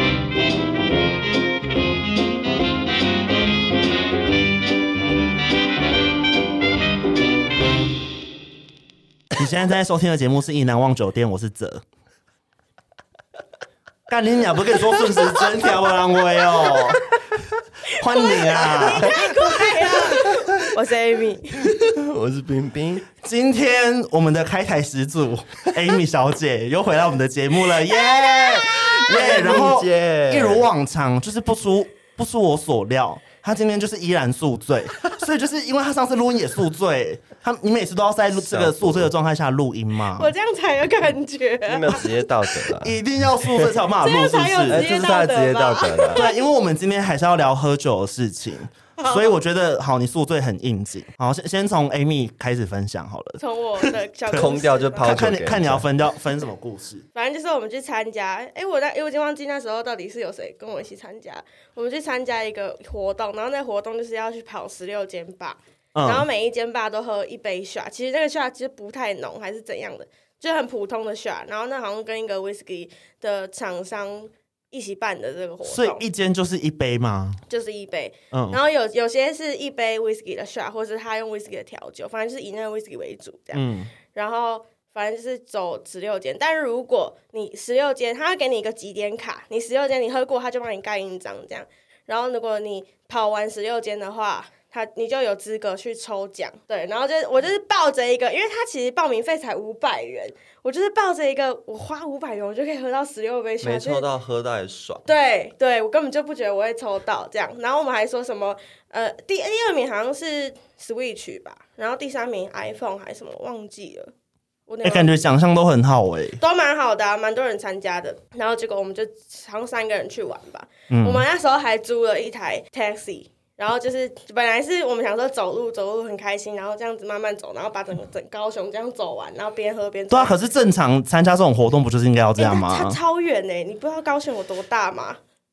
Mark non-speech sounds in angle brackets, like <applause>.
你现在在收听的节目是《意难忘酒店》，我是泽。干你娘！不跟你说顺时针条不让位哦，欢迎啊！ <laughs> 我是 Amy， <laughs> 我是冰冰，今天我们的开台 <laughs> 始祖 Amy 小姐又回来我们的节目了，耶耶！然后姐一如往常，就是不出不出我所料，她今天就是依然宿醉， <laughs> 所以就是因为她上次录音也宿醉，她你每次都要在录这个宿醉的状态下录音嘛，，我这样才有感觉，你没有职业道德啊了一定要宿醉才有办法录，<laughs> 是这样才有不职是业？哎，这是他的职业道德 <laughs> 了。对，因为我们今天还是要聊喝酒的事 <laughs> 情，所以我觉得好，你宿醉很应景。好，先先从 Amy 开始分享好了，从我的小故事空掉就抛酒看看你给人看你家要分掉分什么故事？反正就是我们去参加，哎、我在，哎、我已经忘记那时候到底是有谁跟我一起参加。我们去参加一个活动，然后那活动就是要去跑十六间坝，然后嗯，每一间吧都喝一杯 shot，其实那个 shot 其实不太浓，还是怎样的，就很普通的 shot。然后那好像跟一个 whisky 的厂商一起办的这个活所以动，一间就是一杯吗？就是一杯。嗯然后有有些是一杯 whisky 的 shot，或者是他用 whisky 的调酒，反正就是以那个 whisky 为主这样。嗯，然后反正就是走十六间，但是如果你十六间，他会给你一个几点卡，你十六间你喝过，他就帮你盖印章这样。然后如果你跑完十六间的话，他你就有资格去抽奖，对。然后就是我就是抱着一个，因为他其实报名费才五百元，我就是抱着一个我花五百元我就可以喝到十六杯水，没就是抽到喝到也爽，对对，我根本就不觉得我会抽到这样。然后我们还说什么，呃，第第二名好像是 Switch 吧，然后第三名 iPhone 还是什么忘记了，我那哎，感觉奖项都很好哎。都蛮好的、啊，蛮多人参加的。然后结果我们就好像三个人去玩吧。嗯我们那时候还租了一台 taxi，然后就是本来是我们想说走路走路很开心，然后这样子慢慢走，然后把整个整高雄这样走完，然后边喝边走。对啊，可是正常参加这种活动不就是应该要这样欸它吗？超远呢、你不知道高雄有多大吗？